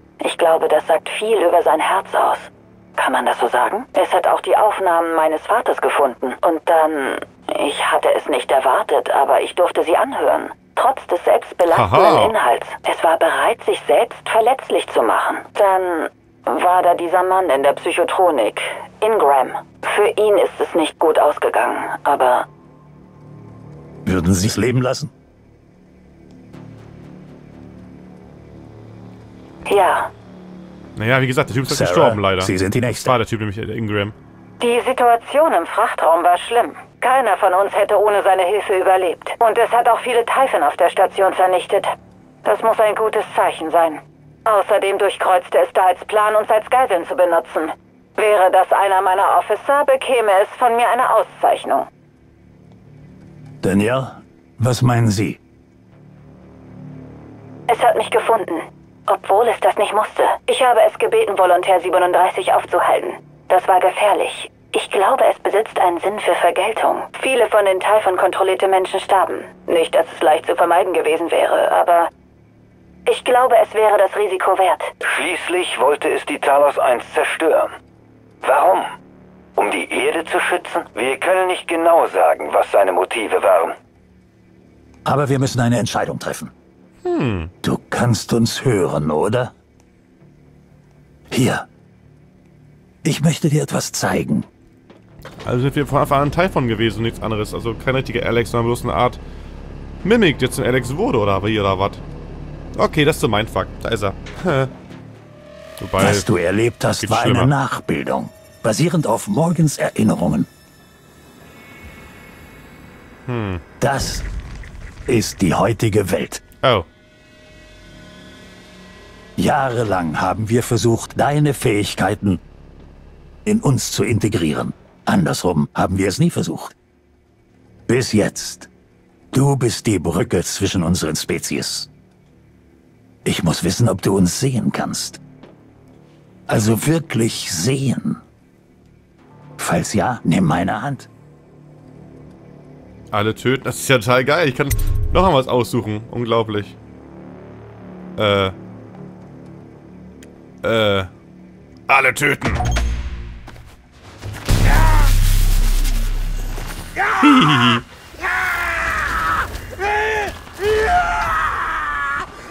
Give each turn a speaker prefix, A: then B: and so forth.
A: Ich glaube, das sagt viel über sein Herz aus. Kann man das so sagen? Es hat auch die Aufnahmen meines Vaters gefunden. Und dann... Ich hatte es nicht erwartet, aber ich durfte sie anhören. Trotz des selbstbelastenden. Inhalts. Es war bereit, sich selbst verletzlich zu machen. Dann war da dieser Mann in der Psychotronik, Ingram. Für ihn ist es nicht gut ausgegangen, aber
B: Würden Sie es leben lassen?
A: ja,
C: Naja, wie gesagt, der Typ ist halt
B: Sarah,
C: gestorben, leider.
B: Sie sind die Nächste.
C: War der Typ nämlich, der Ingram.
A: Die Situation im Frachtraum war schlimm. Keiner von uns hätte ohne seine Hilfe überlebt. Und es hat auch viele Typhon auf der Station vernichtet. Das muss ein gutes Zeichen sein. Außerdem durchkreuzte es Dahls Plan, uns als Geiseln zu benutzen. Wäre das einer meiner Officer, bekäme es von mir eine Auszeichnung.
B: Daniel, was meinen Sie?
A: Es hat mich gefunden. Obwohl es das nicht musste. Ich habe es gebeten, Volontär 37 aufzuhalten. Das war gefährlich. Ich glaube, es besitzt einen Sinn für Vergeltung. Viele von den Typhon kontrollierte Menschen starben. Nicht, dass es leicht zu vermeiden gewesen wäre, aber ich glaube, es wäre das Risiko wert.
D: Schließlich wollte es die Talos 1 zerstören. Warum? Um die Erde zu schützen? Wir können nicht genau sagen, was seine Motive waren.
B: Aber wir müssen eine Entscheidung treffen.
C: Hm.
B: Du kannst uns hören, oder? Hier. Ich möchte dir etwas zeigen.
C: Also sind wir von Anfang an ein Teil von gewesen und nichts anderes. Also kein richtiger Alex, sondern bloß eine Art Mimik, der zum Alex wurde, oder wie, oder was? Okay, das ist so mein Fuck. Da ist er. Wobei,
B: Was du erlebt hast, war
C: schlimmer.
B: eine Nachbildung, basierend auf Morgens Erinnerungen.
C: Hm.
B: Das ist die heutige Welt.
C: Oh.
B: Jahrelang haben wir versucht, deine Fähigkeiten in uns zu integrieren. Andersrum haben wir es nie versucht. Bis jetzt. Du bist die Brücke zwischen unseren Spezies. Ich muss wissen, ob du uns sehen kannst. Also wirklich sehen. Falls ja, nimm meine Hand.
C: Alle töten. Das ist ja total geil. Ich kann noch mal was aussuchen. Unglaublich. Äh. Äh. Alle töten.